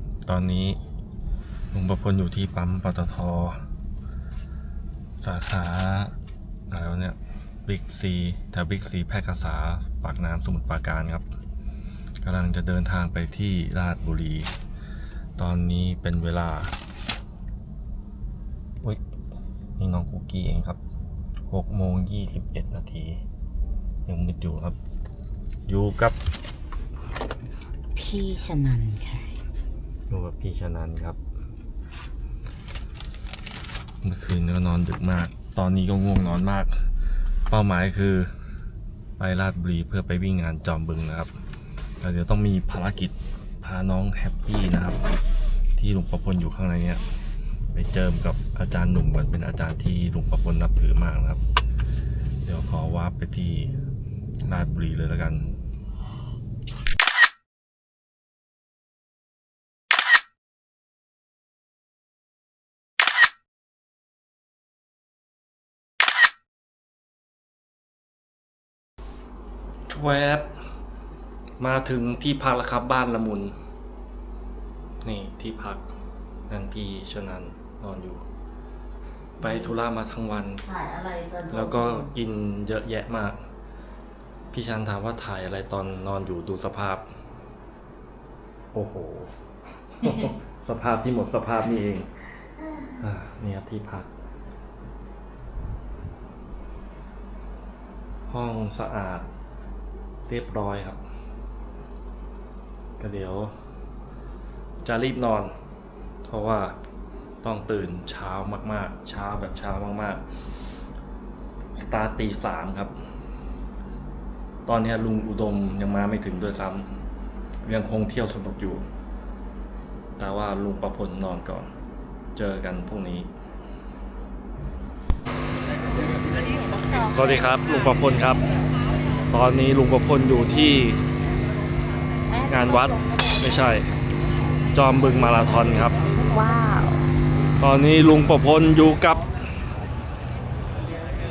ตอนนี้ลุงประพลอยู่ที่ปั๊มปตท สาขาอะไรวะเนี่ยบิ๊กซีแถวบิ๊กซีแพร่กษาปากน้ำสมุทรปราการครับกำลังจะเดินทางไปที่ราชบุรี ตอนนี้เป็นเวลาอุ้ยนี่น้องคุกกี้เองครับ6โมง21 นาที ยังมืดอยู่ครับ อยู่กับ พี่ชนันค่ะอยู่กับพี่ชนันครับ เมื่อคืนก็นอนดึกมาก ตอนนี้ก็ง่วงนอนมาก เป้าหมายคือ ไปราชบุรีเพื่อไปวิ่งงานจอมบึงนะครับแต่เดี๋ยวต้องมีภารกิจพาน้องแฮปปี้นะครับ ที่ลุงประพลอยู่ข้างในเนี่ยไปเจิมกับอาจารย์หนุ่มมันเป็นอาจารย์ที่ลุงประพลนับถือมากนะครับ เดี๋ยวขอวาร์ปไปที่ราชบุรีเลยแล้วกัน แวบมาถึงที่พักแล้วครับบ้านละมุน นี่ที่พักนั่นพี่ชนันนอนอยู่ ไปธุระมาทั้งวัน ถ่ายอะไรกันแล้วก็กินเยอะแยะมาก พี่ชันถามว่าถ่ายอะไรตอนนอนอยู่ดูสภาพ โอ้โห สภาพที่หมดสภาพนี่เองอ่านี่ครับที่พัก ห้องสะอาด เรียบร้อยครับ ก็เดี๋ยว จะรีบนอน เพราะว่าต้องตื่นเช้ามากๆ เช้าแบบเช้ามากๆ สตาร์ตีสามครับ ตอนนี้ลุงอุดมยังมาไม่ถึงด้วยซ้ำยังคงเที่ยวสนุกอยู่ แต่ว่าลุงประพลนอนก่อน เจอกันพรุ่งนี้ สวัสดีครับลุงประพลครับ ตอนนี้ลุงประพลอยู่ที่งานวัดไม่ใช่ จอมบึงมาราธอนครับ ว้าว ตอนนี้ลุงประพลอยู่กับ